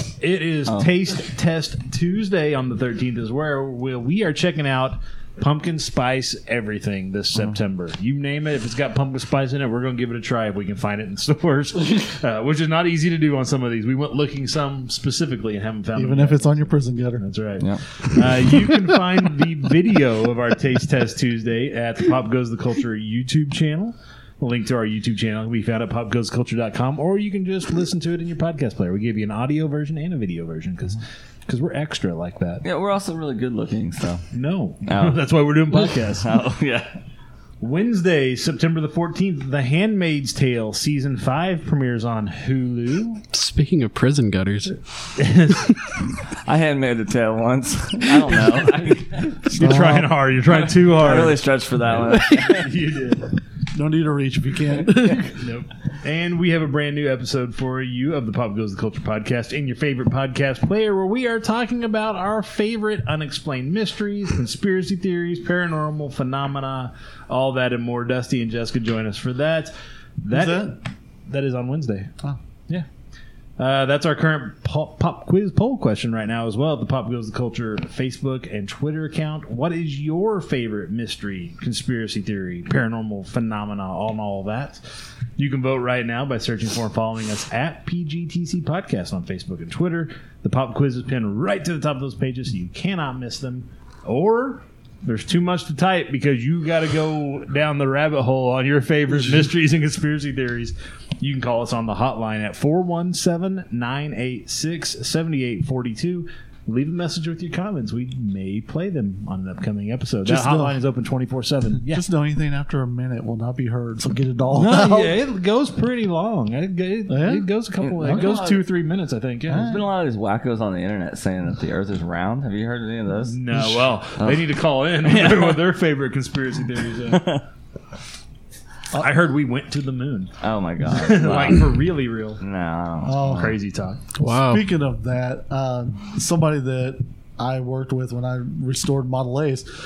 It is Oh. Taste Test Tuesday on the 13th, is where we, we are checking out pumpkin spice everything this Uh-huh. September. You name it, if it's got pumpkin spice in it, we're going to give it a try if we can find it in stores, uh, which is not easy to do on some of these. We went looking some specifically and haven't found Even them if it's on your prison gutter. That's right. Uh, you can find the video of our Taste Test Tuesday at the Pop Goes the Culture YouTube channel. A link to our YouTube channel can be found at popgoesculture.com, or you can just listen to it in your podcast player. We gave you an audio version and a video version because we're extra like that. Yeah, we're also really good looking, so. No, Oh. that's why we're doing podcasts. Oh, yeah. Wednesday, September the 14th, The Handmaid's Tale Season 5 premieres on Hulu. Speaking of prison gutters, I handmade the tail once. I don't know. I, You're trying hard. You're trying too I hard. really stretched for that one. Oh. you did. No need to reach if you can't. Nope. And we have a brand new episode for you of the Pop Goes the Culture podcast in your favorite podcast player, where we are talking about our favorite unexplained mysteries, conspiracy theories, paranormal phenomena, all that and more. Dusty and Jessica join us for that. That, that? that is on Wednesday. Oh. Yeah. Uh, that's our current po- pop quiz poll question right now as well. The Pop Goes the Culture Facebook and Twitter account. What is your favorite mystery, conspiracy theory, paranormal phenomena, all and all that? You can vote right now by searching for and following us at PGTC Podcast on Facebook and Twitter. The pop quiz is pinned right to the top of those pages, so you cannot miss them. Or there's too much to type because you got to go down the rabbit hole on your favorite mysteries and conspiracy theories. You can call us on the hotline at 417 986 7842. Leave a message with your comments. We may play them on an upcoming episode. Just that hotline know- is open 24 7. Yeah. Just know anything after a minute will not be heard, so get it all out. yeah, it goes pretty long. It, it- Yeah? it goes a couple. It goes two, three minutes, I think. Yeah. There's been a lot of these wackos on the internet saying that the Earth is round. Have you heard any of those? No, well, they need to call in with their- with their favorite conspiracy theories. are. I heard we went to the moon, Oh my god! Wow. like for really real. no, I don't. Oh, Crazy talk. wow. Speaking of that, um, somebody that I worked with when I restored Model A's,